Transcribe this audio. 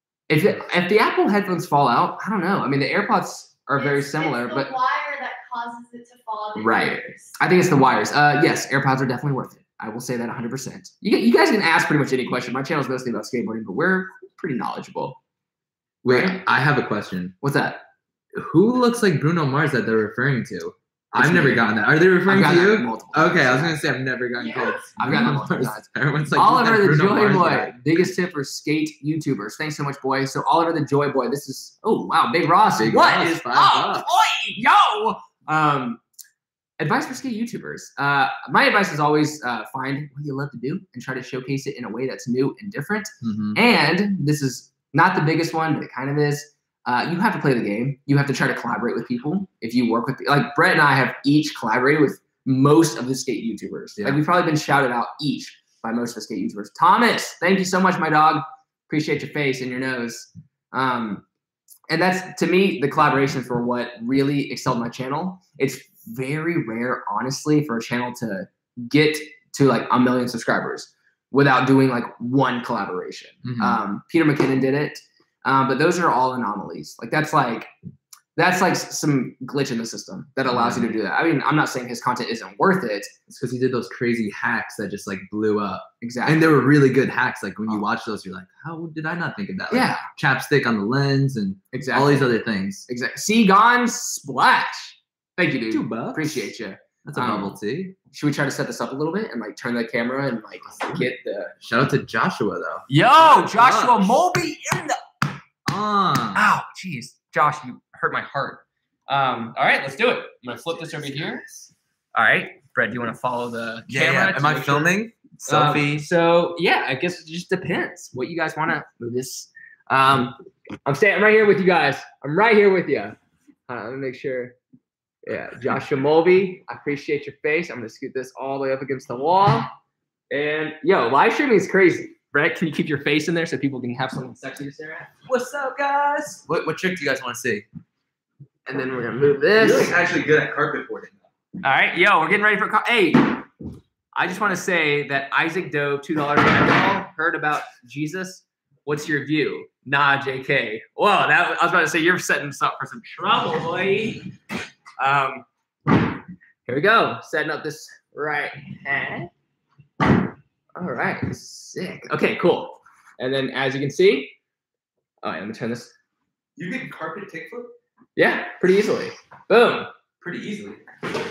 If it, if the Apple headphones fall out, I don't know. I mean, the AirPods are very It's- similar, it's but the wire that causes it to fall out. Right. ears. I think it's the wires. Uh, yes, AirPods are definitely worth it. I will say that 100%. You, you guys can ask pretty much any question. My channel is mostly about skateboarding, but we're pretty knowledgeable. Wait, Right. I have a question. What's that? Who looks like Bruno Mars that they're referring to? I've It's never gotten that. Are they referring I've to you? multiple Okay, I was times. gonna say I've never gotten called. I've gotten multiple times. Everyone's like, Oliver the Bruno Joy Mars Boy, guy? biggest tip for skate YouTubers. Thanks so much, boy. So Oliver the Joy Boy, this is oh wow, Big Ross. Big what Ross, is up, boy? Yo, um, advice for skate YouTubers. Uh, my advice is always uh, find what you love to do and try to showcase it in a way that's new and different. Mhm. And this is not the biggest one, but it kind of is. Uh, you have to play the game. You have to try to collaborate with people. If you work with, like Brett and I have each collaborated with most of the skate YouTubers. Yeah. Like we've probably been shouted out each by most of the skate YouTubers. Thomas, thank you so much, my dog. Appreciate your face and your nose. Um, and that's to me the collaborations were what really excelled my channel. It's very rare, honestly, for a channel to get to like a million subscribers without doing like one collaboration. Mhm. Um, Peter McKinnon did it, um, but those are all anomalies. Like that's like that's like some glitch in the system that allows you to do that. I mean, I'm not saying his content isn't worth it. It's because he did those crazy hacks that just like blew up, Exactly. and they were really good hacks. Like when you Oh. watch those, you're like, how did I not think of that? Like, yeah, chapstick on the lens and exactly. all these other things. exactly. See, gone splash. Thank you, dude. Two bucks. Appreciate you. That's a Um, bubble. Should we try to set this up a little bit and like turn the camera and like get the Shout out to Joshua though. Yo, Joshua Mulvey in the Ah. Ow, jeez. Josh, you hurt my heart. Um, all right, let's do it. I'm gonna flip this over here. All right. Brett, do you want to follow the camera? to Am I make sure- filming? Um, Selfie. so yeah, I guess it just depends what you guys want to move this. Um, I'm staying right here with you guys. I'm right here with you. Uh, let me make sure. Yeah, Joshua Mulvey, I appreciate your face. I'm gonna scoot this all the way up against the wall. And yo, live streaming is crazy. Brett, can you keep your face in there so people can have something sexy to stare at? What's up, guys? What what trick do you guys want to see? And then we're gonna move this. You're like actually good at carpet boarding. All right, yo, we're getting ready for. Co- hey, I just want to say that Isaac Dove, two dollars fentanyl, heard about Jesus. What's your view? Nah, Jk. Well, that I was about to say you're setting us up for some trouble, boy. Um, here we go, setting up this right hand. All right, sick. Okay, cool. And then as you can see, All right, let me turn this. You can carpet kick kickflip Yeah, pretty easily. Boom. pretty easily.